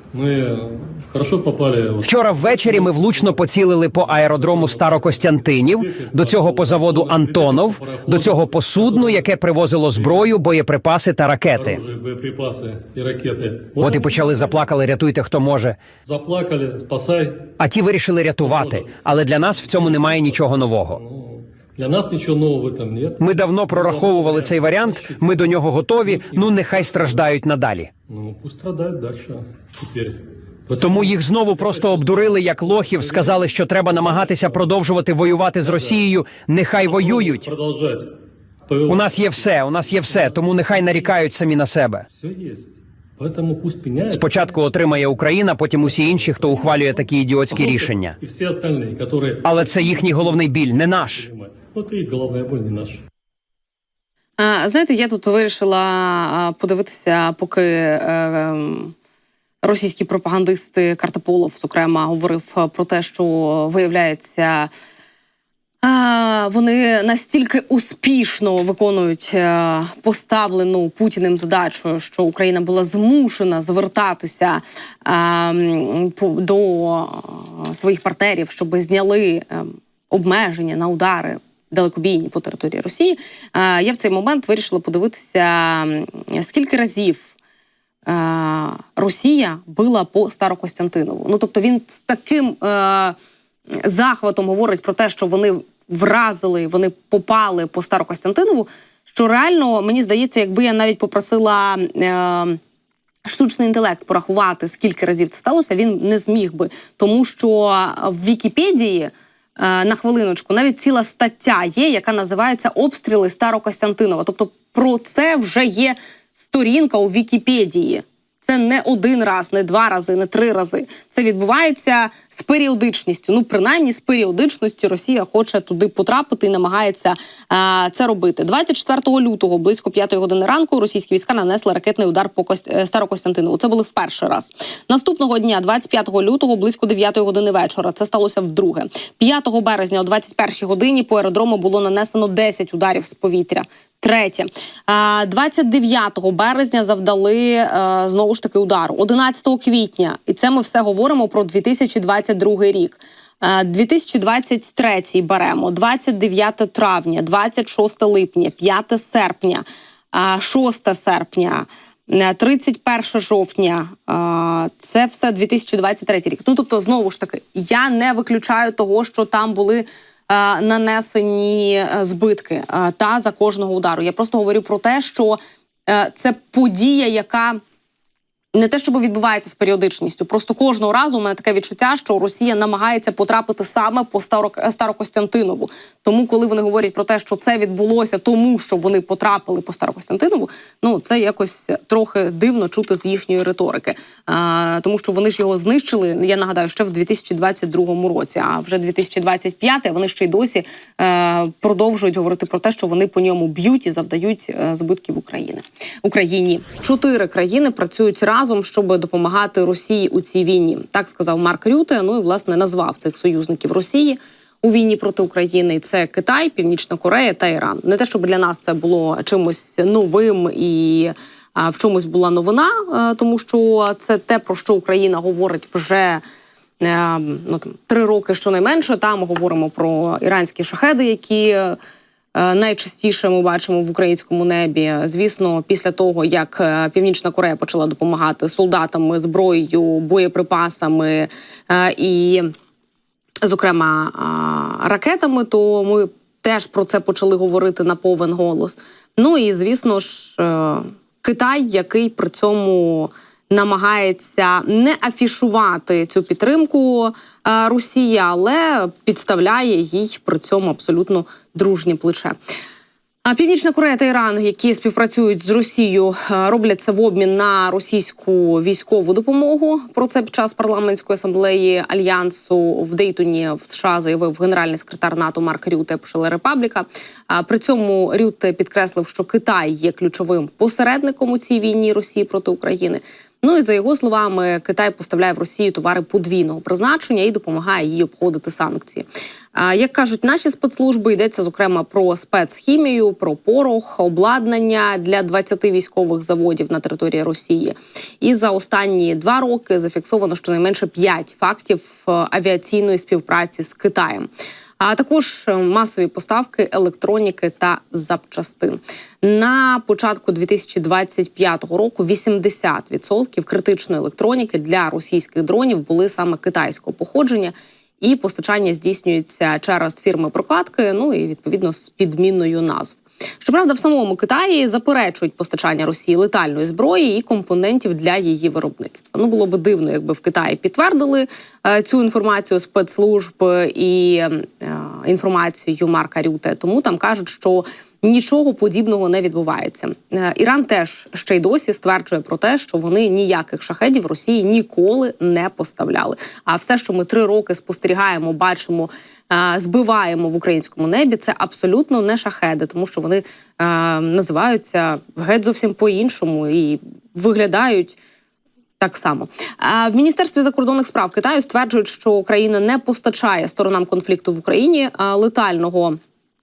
Мы Хорошо попали. Вчора ввечері ми влучно поцілили по аеродрому Старокостянтинів, до цього по заводу Антонов, до цього по судну, яке привозило зброю, боєприпаси та ракети. От і почали заплакали. Рятуйте, хто може. Заплакали, спасай. А ті вирішили рятувати, але для нас в цьому немає нічого нового. Ну, для нас нічого нового там немає. Ми давно прораховували цей варіант. Ми до нього готові. Ну нехай страждають надалі. Ну пусть страдають далі. Тепер. Тому їх знову просто обдурили як лохів. Сказали, що треба намагатися продовжувати воювати з Росією. Нехай воюють. У нас є все. У нас є все. Тому нехай нарікають самі на себе. Спочатку отримає Україна, потім усі інші, хто ухвалює такі ідіотські рішення. але це їхній головний біль, не наш. А, Знаєте, я тут вирішила подивитися, поки. Е, ем, російські пропагандисти Картополов, зокрема, говорив е, про те, що виявляється. Вони настільки успішно виконують е, поставлену Путіним задачу, що Україна була змушена звертатися е, до е, своїх партнерів, щоб зняли е, обмеження на удари далекобійні по території Росії. Е, Я в цей момент вирішила подивитися, скільки разів е, Росія била по Старокостянтинову. Ну тобто він з таким е, захватом говорить про те, що вони вразили, вони попали по Старокостянтинову. Що реально мені здається, якби я навіть попросила. Е, Штучний інтелект порахувати, скільки разів це сталося, він не зміг би, тому що в Вікіпедії е, на хвилиночку навіть ціла стаття є, яка називається Обстріли Старокостянтинова. Тобто про це вже є сторінка у Вікіпедії. Це не один раз, не два рази, не три рази. Це відбувається з періодичністю. Ну, принаймні, з періодичністю Росія хоче туди потрапити і намагається е, це робити. 24 лютого, близько 5 години ранку, російські війська нанесли ракетний удар по Кост... е, Старокостянтинову. Це були в перший раз. Наступного дня, 25 лютого, близько 9 години вечора. Це сталося вдруге. 5 березня о 21 годині по аеродрому було нанесено 10 ударів з повітря. Третє, А, 29 березня завдали е, знову ж таки удару 11 квітня, і це ми все говоримо про 2022 рік. Е, 2023 беремо 29 травня, 26 липня, 5 серпня, е, 6 серпня. е, 31 жовтня, е, це все 2023 рік. Ну тобто, знову ж таки, я не виключаю того, що там були е, нанесені е, збитки е, та за кожного удару. Я просто говорю про те, що е, це подія, яка не те, щоб відбувається з періодичністю. Просто кожного разу у мене таке відчуття, що Росія намагається потрапити саме по Старо- Старокостянтинову. Тому, коли вони говорять про те, що це відбулося тому, що вони потрапили по Старокостянтинову, ну це якось трохи дивно чути з їхньої риторики. А, тому що вони ж його знищили. Я нагадаю, ще в 2022 році. А вже 2025 вони ще й досі е, продовжують говорити про те, що вони по ньому б'ють і завдають е, збитків України Україні. Чотири країни працюють разом, щоб допомагати Росії у цій війні. Так сказав Марк Рюте. Ну і власне назвав цих союзників Росії. У війні проти України це Китай, Північна Корея та Іран. Не те, щоб для нас це було чимось новим і в чомусь була новина, е, тому що це те, про що Україна говорить вже е, ну там три роки щонайменше. Там ми говоримо про іранські шахеди, які найчастіше ми бачимо в українському небі. Звісно, після того як е, Північна Корея почала допомагати солдатами, зброєю, боєприпасами е, і, зокрема, ракетами, то ми теж про це почали говорити на повен голос. Ну і звісно ж, е, Китай, який при цьому намагається не афішувати цю підтримку е, Росії, але підставляє їй при цьому абсолютно дружнє плече. А Північна Корея та Іран, які співпрацюють з Росією, е, роблять це в обмін на російську військову допомогу. Про це під час парламентської асамблеї альянсу в Дейтоні в США заявив генеральний секретар НАТО Марк Рюте Пшеле Репабліка. При цьому Рюте підкреслив, що Китай є ключовим посередником у цій війні Росії проти України. Ну і за його словами, Китай поставляє в Росію товари подвійного призначення і допомагає їй обходити санкції. Як кажуть наші спецслужби, йдеться зокрема про спецхімію, про порох, обладнання для 20 військових заводів на території Росії. І за останні два роки зафіксовано щонайменше 5 фактів е, авіаційної співпраці з Китаєм. А також е, масові поставки електроніки та запчастин на початку 2025 року. 80% критичної електроніки для російських дронів були саме китайського походження. І постачання здійснюється через фірми прокладки, ну і відповідно з підмінною назв. Щоправда, в самому Китаї заперечують постачання Росії летальної зброї і компонентів для її виробництва. Ну було би дивно, якби в Китаї підтвердили е, цю інформацію спецслужб і е, інформацію Марка Рюте. Тому там кажуть, що нічого подібного не відбувається. Е, Іран теж ще й досі стверджує про те, що вони ніяких шахедів Росії ніколи не поставляли. А все, що ми три роки спостерігаємо, бачимо. е, Збиваємо в українському небі це абсолютно не шахеди, тому що вони е, називаються геть зовсім по-іншому і виглядають так само в міністерстві закордонних справ Китаю стверджують, що Україна не постачає сторонам конфлікту в Україні летального